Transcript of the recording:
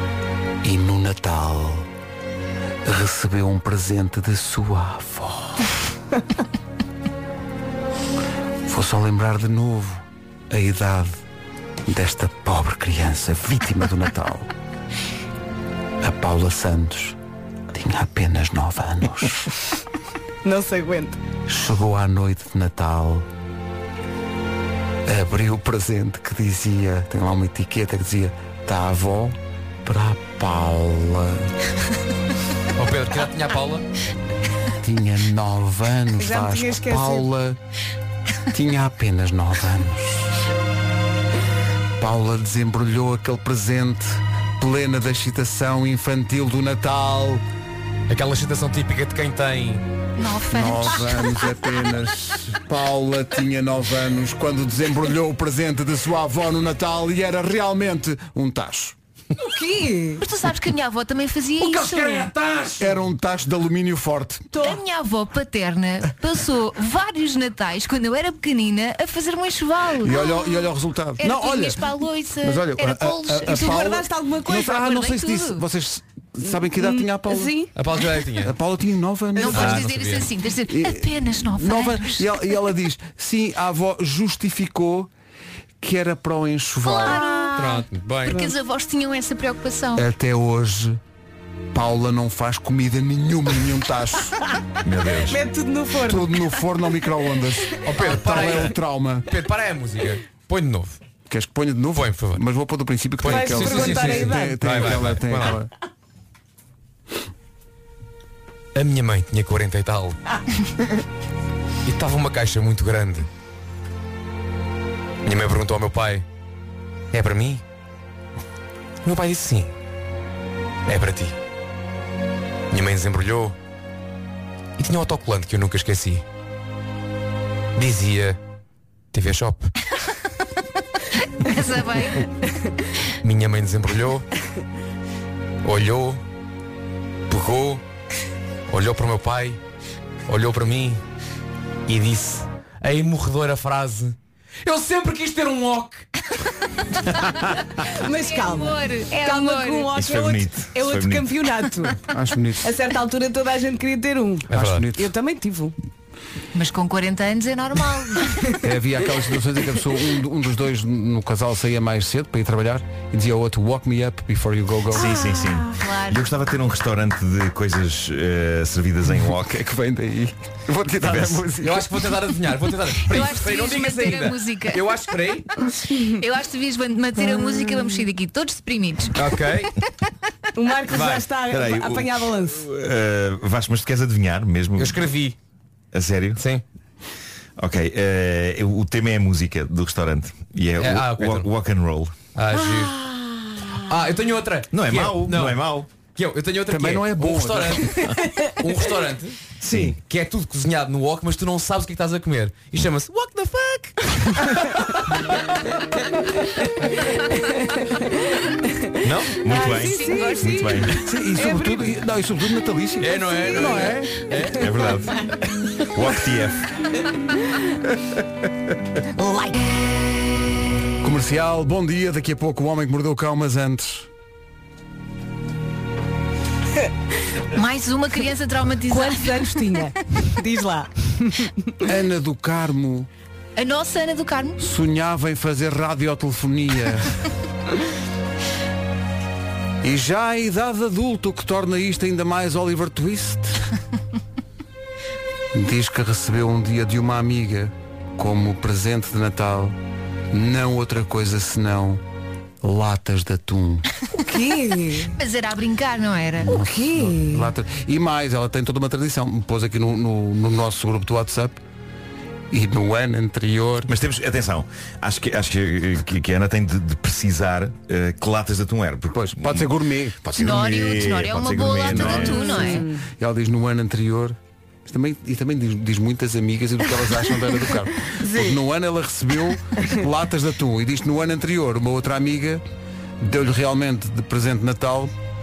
e no Natal recebeu um presente de sua avó. Vou só lembrar de novo a idade desta pobre criança vítima do Natal. A Paula Santos tinha apenas nove anos. Não se aguenta. Chegou à noite de Natal, abriu o presente que dizia, tem lá uma etiqueta que dizia da avó para a Paula. Ó Oh, Pedro, que já tinha a Paula? Tinha nove anos, Já me tinha Vasco. esquecido. Paula tinha apenas nove anos. Paula desembrulhou aquele presente plena da excitação infantil do Natal. Aquela excitação típica de quem tem Nove anos. Nove anos apenas. Paula tinha nove anos quando desembrulhou o presente de sua avó no Natal e era realmente um tacho. O quê? Mas tu sabes que a minha avó também fazia isso. é. é é? Era um tacho de alumínio forte. A minha avó paterna passou vários natais, quando eu era pequenina, a fazer um enxoval. E olha, o- e olha o resultado. Era não, olha. pinhas para a louça, Mas olha, era a- a- polos. a- a Tu Paula- guardaste alguma coisa? Não, ah, não sei se Guardei disse. tudo. Vocês sabem que idade tinha a Paula? Sim. A Paula que idade tinha? Ah, A Paula tinha nove anos. Não podes dizer isso assim, tens de dizer apenas nove Nova, anos. e, ela, e ela diz, sim, a avó justificou que era para o enxoval. Claro. Pronto, bem. Porque as avós tinham essa preocupação. Até hoje, Paula não faz comida nenhuma, em nenhum tacho. Meu Deus. Mete tudo no forno. Tudo no forno ou microondas. Ó Oh, Pedro, Tal para é aí. o trauma. Pedro, para aí a música. Põe de novo. Queres que ponha de novo? Põe, por favor. Mas vou pôr do princípio que Põe. tem Sim, aquela. sim, sim, sim, sim. Tem, tem Vai, vai, aquela, vai. tem Põe lá. aquela. A minha mãe tinha 40 e tal. E estava uma caixa muito grande. Minha mãe perguntou ao meu pai, é para mim? O meu pai disse sim. É para ti. Minha mãe desembrulhou e tinha um autocolante que eu nunca esqueci. Dizia TV Shop. Essa é bem. Minha mãe desembrulhou, olhou, pegou, olhou para o meu pai, olhou para mim e disse a emorredora frase. Eu sempre quis ter um ok. Mas É calma. amor, é calma amor. com o Isso Oscar foi é outro, bonito, é isso foi outro bonito. campeonato. Acho bonito. A certa altura toda a gente queria ter um. Acho bonito. Eu também tive um. Mas com 40 anos é normal. É, havia aquelas situações em que a pessoa, um, um dos dois no casal saía mais cedo para ir trabalhar e dizia ao outro walk me up before you go go. Sim, sim, sim. Claro. Eu gostava de ter um restaurante de coisas eh, servidas em wok. É que vem daí. Vou tentar a música. Eu acho que vou tentar adivinhar, vou tentar. Eu Peraí, acho que peraí, não devias digas manter a ainda. música. Eu acho que peraí. Eu acho que devias manter a música e vamos sair daqui todos deprimidos. Ok. O Marcos Vai, já está peraí, a apanhar o- balanço. Eh, Vasco, mas tu queres adivinhar mesmo? Eu escrevi. A sério? Sim. Ok. eh, eu- o tema é a música do restaurante. E é, É, o- ah, ok, walk, então. walk and roll. Ah, giro. Ah, eu tenho outra. Não é Que mau, não é mau. Que eu, eu tenho outra Também que não é um boa, restaurante. um restaurante. Sim. Que é tudo cozinhado no wok, mas tu não sabes o que, é que estás a comer. E chama-se What the fuck? Não? Muito bem. Muito bem. Sim, e sobretudo, e- não, e sobretudo natalício. É, não é? É Não é? É verdade. Walk TF. Comercial, bom dia. Daqui a pouco o homem que mordeu o cão, mas antes. Mais uma criança traumatizada. Quantos anos tinha? Diz lá. Ana do Carmo A nossa Ana do Carmo. sonhava em fazer radiotelefonia. E já a idade adulta, o que torna isto ainda mais Oliver Twist. Diz que recebeu um dia de uma amiga como presente de Natal, não outra coisa senão latas de atum. O quê? Mas era a brincar, não era? O quê? Lata- E mais, ela tem toda uma tradição. Pôs aqui no, no- no nosso grupo do WhatsApp e no ano anterior. Mas temos, atenção, acho que, acho que, que- que a Ana tem de, de precisar eh, que latas de atum era. Porque, pois, pode ser gourmet. Pode ser Tenório, gourmet. tenório é pode uma ser boa gourmet, lata de atum, não é? E ela diz no ano anterior. Mas também, e também diz, diz muitas amigas e do que elas acham da Ana do Carmo. Porque no ano ela recebeu latas de atum. E diz que no ano anterior uma outra amiga deu-lhe realmente de presente de Natal.